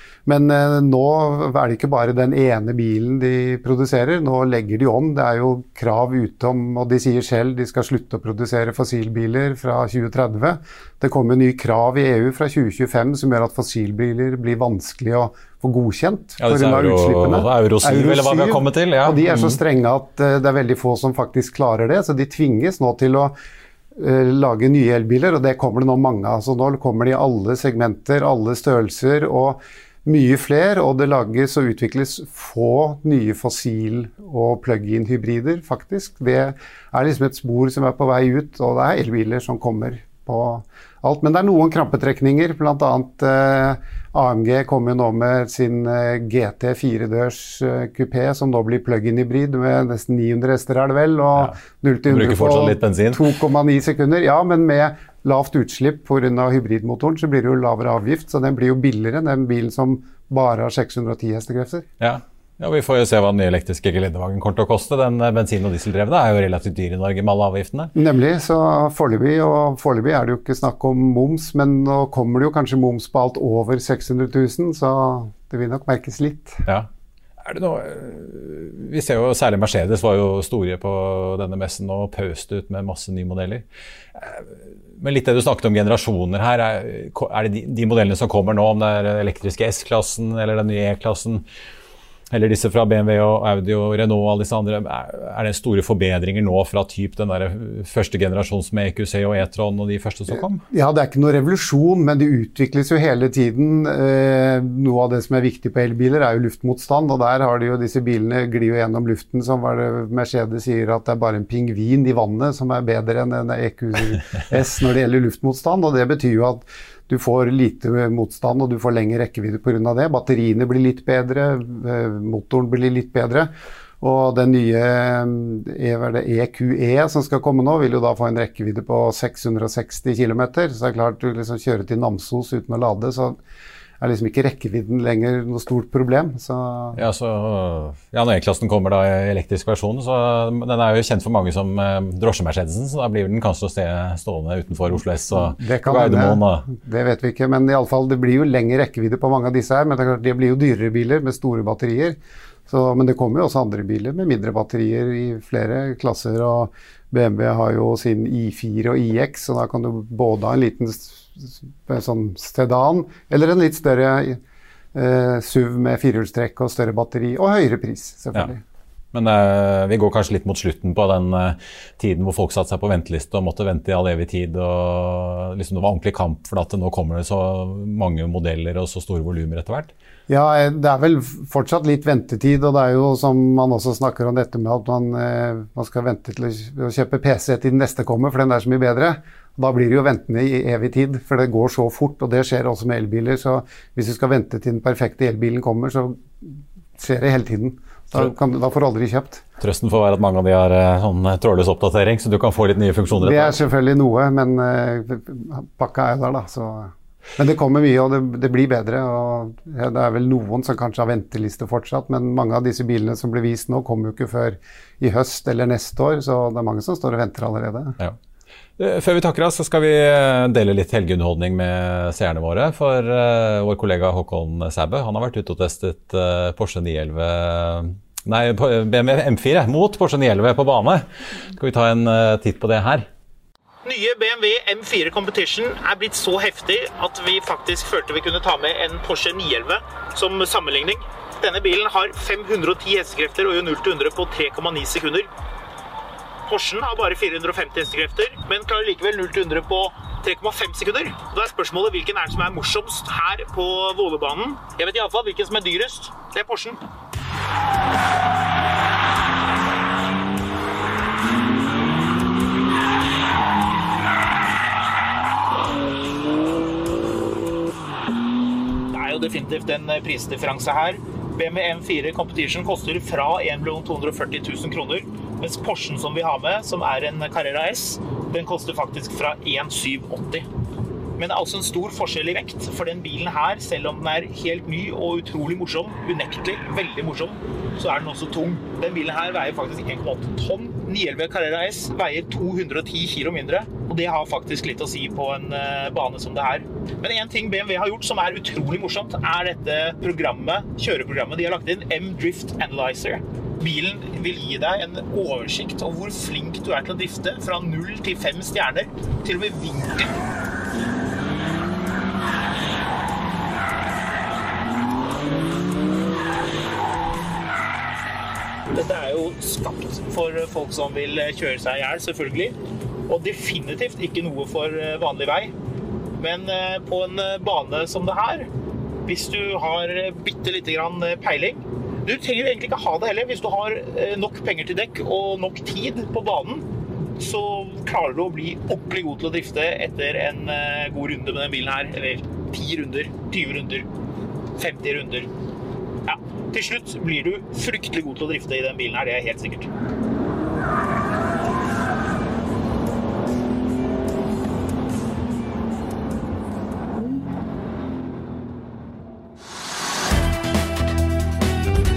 Men eh, nå er det ikke bare den ene bilen de produserer, nå legger de om. Det er jo krav ute om, og de sier selv de skal slutte å produsere fossilbiler fra 2030. Det kommer nye krav i EU fra 2025 som gjør at fossilbiler blir vanskelig å få godkjent ja, pga. utslippene. Euro 7, euro eller hva vi har kommet til. Ja. Og de er så mm. strenge at uh, det er veldig få som faktisk klarer det, så de tvinges nå til å uh, lage nye elbiler, og det kommer det nå mange av. Så nå kommer de i alle segmenter, alle størrelser. og mye flere, og det lages og utvikles få nye fossil- og plug-in-hybrider, faktisk. Det er liksom et spor som er på vei ut, og det er elbiler som kommer på alt. Men det er noen krampetrekninger, bl.a. Eh, AMG kommer jo nå med sin eh, GT firedørs eh, kupé, som nå blir plug-in-hybrid med nesten 900 hester, er det vel, og ja. 0 til 100 på 2,9 sekunder. Ja, men med lavt utslipp pga. hybridmotoren, så blir det jo lavere avgift. Så den blir jo billigere enn den bilen som bare har 610 hestekrefter. Ja. ja, vi får jo se hva den nye elektriske gelendevagen kommer til å koste. Den eh, bensin- og dieseldrevne er jo relativt dyr i Norge med alle avgiftene. Nemlig, så foreløpig, og foreløpig er det jo ikke snakk om moms, men nå kommer det jo kanskje moms på alt over 600 000, så det vil nok merkes litt. Ja. Det noe eh, Vi ser jo særlig Mercedes var jo store på denne messen og pøste ut med masse nye modeller. Men litt det du snakket om generasjoner her, er, det de, de modellene som kommer nå, om det er den elektriske S-klassen eller den nye E-klassen eller disse fra BMW og Audi og Renault og alle disse andre, er det store forbedringer nå fra typ den der første generasjons med EQC og E-tron og de første som kom? Ja, det er ikke noe revolusjon, men det utvikles jo hele tiden. Eh, noe av det som er viktig på elbiler, er jo luftmotstand, og der har de jo disse bilene glir jo gjennom luften som Mercedes sier at det er bare en pingvin i vannet som er bedre enn en EQS når det gjelder luftmotstand, og det betyr jo at du får lite motstand og du får lengre rekkevidde pga. det. Batteriene blir litt bedre, eh, motoren blir litt bedre. Og den nye EQE eh, e som skal komme nå, vil jo da få en rekkevidde på 660 km. Så det er klart du liksom kjører til Namsos uten å lade, så er liksom ikke rekkevidden lenger noe stort problem. Så ja, så, ja, når E-klassen kommer da i elektrisk versjon, så den er jo kjent for mange som eh, drosje-Mercedesen, så da blir den kanskje stående utenfor Oslo S og det Gardermoen. Det vet vi ikke, men i alle fall, det blir jo lengre rekkevidde på mange av disse her. Men det, det blir jo dyrere biler med store batterier. Så, men det kommer jo også andre biler med mindre batterier i flere klasser. og BMW har jo sin I4 og IX, så da kan du både ha en liten sånn sedan, eller en litt større eh, SUV med firehjulstrekk og større batteri, og høyere pris, selvfølgelig. Ja. Men eh, vi går kanskje litt mot slutten på den eh, tiden hvor folk satte seg på venteliste og måtte vente i all evig tid. og liksom Det var ordentlig kamp for at nå kommer det så mange modeller og så store volumer etter hvert. Ja, eh, det er vel fortsatt litt ventetid. Og det er jo som man også snakker om dette med at man, eh, man skal vente til å kjøpe PC til den neste kommer, for den er så mye bedre. Da blir det jo ventende i evig tid, for det går så fort. Og det skjer også med elbiler. Så hvis du skal vente til den perfekte elbilen kommer, så skjer det hele tiden. Da, kan, da får du aldri kjøpt. Trøsten får være at mange av de har eh, sånn trådløs oppdatering, så du kan få litt nye funksjoner. Det er selvfølgelig noe, men pakka er der, da. Så. Men det kommer mye, og det, det blir bedre. og Det er vel noen som kanskje har venteliste fortsatt, men mange av disse bilene som blir vist nå, kommer jo ikke før i høst eller neste år, så det er mange som står og venter allerede. Ja. Eh, før vi takker av, så skal vi eh, dele litt helgeunderholdning med seerne våre. For uh, vår kollega Håkon Sæbø han har vært ute og testet uh, Porsche 911 Nei, BMW M4 mot Porsche 911 på bane. Skal vi ta en uh, titt på det her? Nye BMW M4 Competition er blitt så heftig at vi faktisk følte vi kunne ta med en Porsche 911 som sammenligning. Denne bilen har 510 hestekrefter og gjør 0 100 på 3,9 sekunder. Porschen har bare 450 hestekrefter, men klarer likevel 0-100 på 3,5 sekunder. Da er spørsmålet hvilken er det som er morsomst her på Vålerbanen. Jeg vet iallfall hvilken som er dyrest. Det er Porschen. Jo definitivt en prisdifferanse her. BMW M4 Competition koster fra 1 240 000 kroner mens Porschen som vi har med, som er en Carrera S, den koster faktisk fra 1780. Men det er også en stor forskjell i vekt, for den bilen her, selv om den er helt ny og utrolig morsom, unektelig veldig morsom, så er den også tung. Den bilen her veier faktisk 1,8 tonn. 911 Carrera S veier 210 kg mindre, og det har faktisk litt å si på en uh, bane som det her. Men én ting BMW har gjort som er utrolig morsomt, er dette programmet, kjøreprogrammet de har lagt inn, M-Drift Analyzer. Bilen vil gi deg en oversikt over hvor flink du er til å drifte fra null til fem stjerner, til og med vinkel. Dette er jo skapt for folk som vil kjøre seg i hjel, selvfølgelig. Og definitivt ikke noe for vanlig vei. Men eh, på en bane som det her, hvis du har bitte lite grann peiling, du trenger egentlig ikke ha det heller. Hvis du har eh, nok penger til dekk og nok tid på banen, så klarer du å bli ordentlig god til å drifte etter en eh, god runde med den bilen her. Eller 10 runder, 20 runder, 50 runder. Til slutt blir du fryktelig god til å drifte i den bilen her, det er helt sikkert.